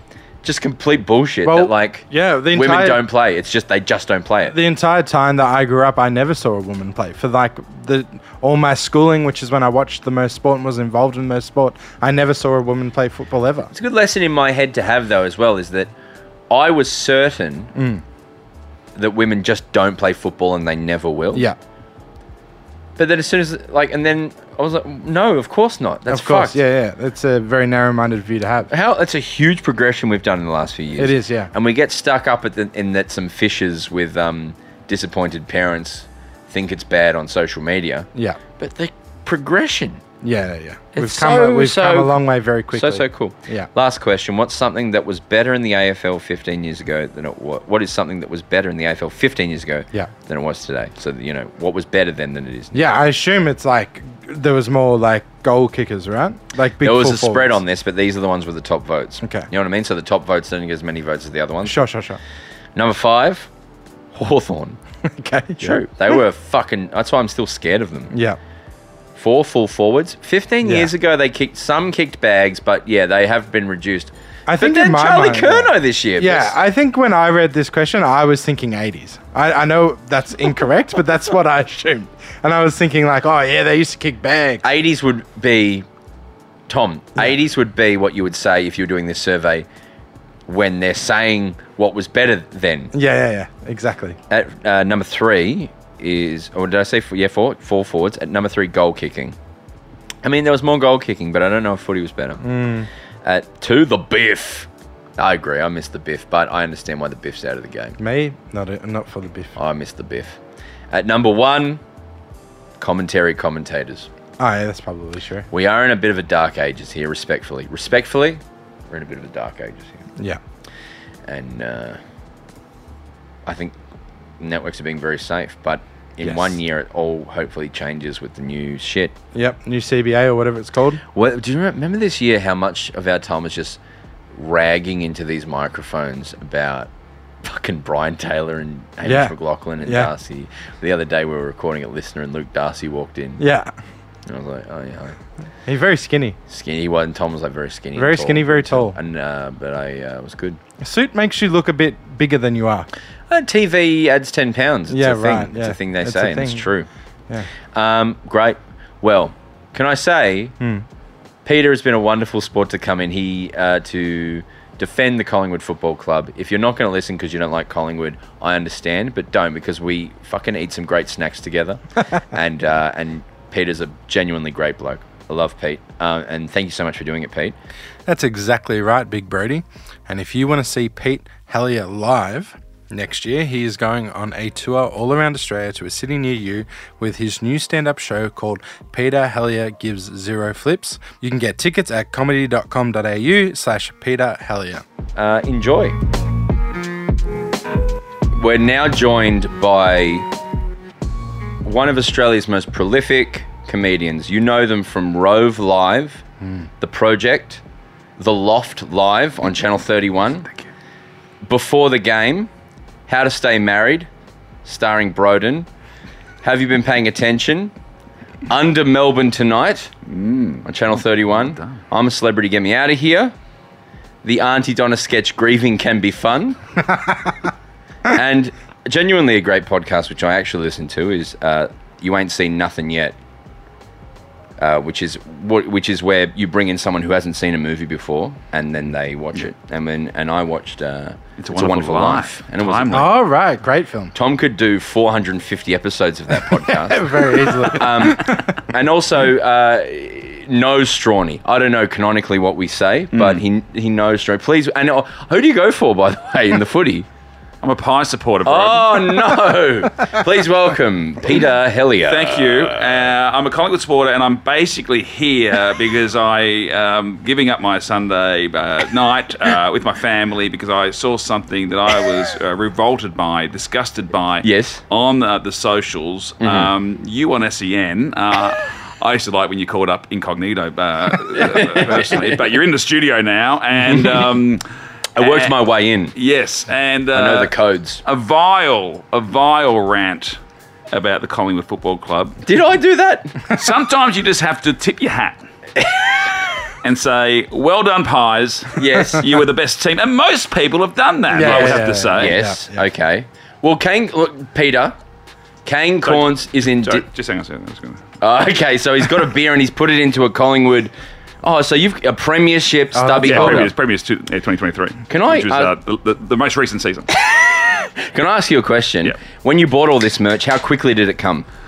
just complete bullshit. Well, that like yeah, the women entire- don't play. It's just they just don't play it. The entire time that I grew up, I never saw a woman play. For like the all my schooling, which is when I watched the most sport and was involved in the most sport, I never saw a woman play football ever. It's a good lesson in my head to have, though, as well, is that I was certain that women just don't play football and they never will. Mm. Yeah. But then as soon as, like, and then I was like, no, of course not. That's of course. fucked. Yeah, yeah. It's a very narrow-minded view to have. How that's a huge progression we've done in the last few years. It is, yeah. And we get stuck up at the, in that some fishers with um, disappointed parents think it's bad on social media. Yeah. But the progression. Yeah, yeah. yeah. We've It's come so, a, we've so- come a long way very quickly. So so cool. Yeah. Last question: What's something that was better in the AFL 15 years ago than it was? What is something that was better in the AFL 15 years ago? Yeah. Than it was today. So you know what was better then than it is. Now. Yeah, I assume it's like there was more like goal kickers, right? Like big There was full a spread forwards. on this, but these are the ones with the top votes. Okay. You know what I mean? So the top votes didn't get as many votes as the other ones. Sure, sure, sure. Number five, Hawthorn. Okay. yeah. True. They were fucking. That's why I'm still scared of them. Yeah. Four full forwards. 15 Yeah. years ago, they kicked some kicked bags, but yeah, they have been reduced. I think but then in my Charlie mind- uh, Curnow this year. Yeah, was- I think when I read this question, I was thinking 80s. I, I know that's incorrect, but that's what I assumed. And I was thinking, like, oh, yeah, they used to kick bags. 80s would be Tom. 80s would be what you would say if you were doing this survey when they're saying what was better then. yeah, yeah, yeah, exactly. At uh, number three is, or did I say four? Yeah, four, four forwards. At number three, goal kicking. I mean, there was more goal kicking, but I don't know if footy was better. At two, the biff. I agree. I miss the biff, but I understand why the biff's out of the game. Me, not a, not for the biff. Oh, I miss the biff. At number one, commentary commentators. Oh, yeah, that's probably true. We are in a bit of a dark ages here, respectfully. Respectfully, we're in a bit of a dark ages here. Yeah. And uh, I think networks are being very safe, but in Yes. one year it all hopefully changes with the new shit. Yep, new CBA or whatever it's called. What, do you remember, remember this year how much of our time was just ragging into these microphones about fucking Brian Taylor and Hamish Yeah. McLaughlin and Yeah. Darcy? The other day we were recording a listener and Luke Darcy walked in. Yeah. And I was like, oh yeah. He's very skinny. Skinny he was, and Tom was like very skinny. and Very tall. skinny, very tall. and uh, but I uh, was good. A suit makes you look a bit bigger than you are. Uh, TV adds ten pounds. It's Yeah, a thing. right, It's yeah. a thing they It's say, a and it's thing. true. Yeah. Um, great. Well, can I say, Hmm. Peter has been a wonderful sport to come in. He uh, to defend the Collingwood Football Club. If you're not going to listen because you don't like Collingwood, I understand, but don't because we fucking eat some great snacks together, and uh, and Peter's a genuinely great bloke. I love Pete, uh, and thank you so much for doing it, Pete. That's exactly right, Big Brody. And if you want to see Pete Hellier live, Next year, he is going on a tour all around Australia to a city near you with his new stand up show called Peter Hellier Gives Zero Flips. You can get tickets at comedy.com.au slash Peter Hellier. Uh, enjoy. We're now joined by one of Australia's most prolific comedians. You know them from Rove Live, The Project, The Loft Live on Channel 31. Before the Game, How to Stay Married, starring Broden. Have you been paying attention? Under Melbourne Tonight Mm. on Channel 31. I'm a Celebrity, Get Me Out of Here. The Auntie Donna sketch, Grieving Can Be Fun. and genuinely a great podcast, which I actually listen to, is uh, You Ain't Seen Nothing Yet. Uh, which is what, which is where you bring in someone who hasn't seen a movie before, and then they watch it. And then and I watched uh, It's a Wonderful Life. and it was Timely. All right, great film. Tom could do 450 episodes of that podcast. Very easily. and also, uh, knows Strawny. I don't know canonically what we say, Hmm. but he he knows Strawny. Please, and uh, who do you go for, by the way, in the footy? I'm a pie supporter, bro. Oh, no. Please welcome Peter Hellier. Thank you. Uh, I'm a Collingwood supporter, and I'm basically here because I um, giving up my Sunday uh, night uh, with my family because I saw something that I was uh, revolted by, disgusted by. Yes. Mm-hmm. On uh, the socials, um, you on SEN. Uh, I used to like when you called up incognito, uh, personally, but you're in the studio now, and um, I worked my way in. yes, and uh, I know the codes. a vile, a vile rant about the Collingwood Football Club. Did I do that? Sometimes you just have to tip your hat and say, "Well done, Pies. Yes. you were the best team." And most people have done that. Yeah, I would yeah, have yeah, to say. yes. Yeah, yeah. Okay. Well, Kane, look, Peter, Kane Corns is in. Sorry, just hang on a second. I'm just gonna- Oh, okay, so he's got a beer and he's put it into a Collingwood. Oh, so you've a premiership stubby Oh, Yeah, holder. Premier's, Premier's two, yeah, 2023. Can I, Which was, uh, uh, the, the, the most recent season. Can I ask you a question? Yeah. When you bought all this merch, how quickly did it come?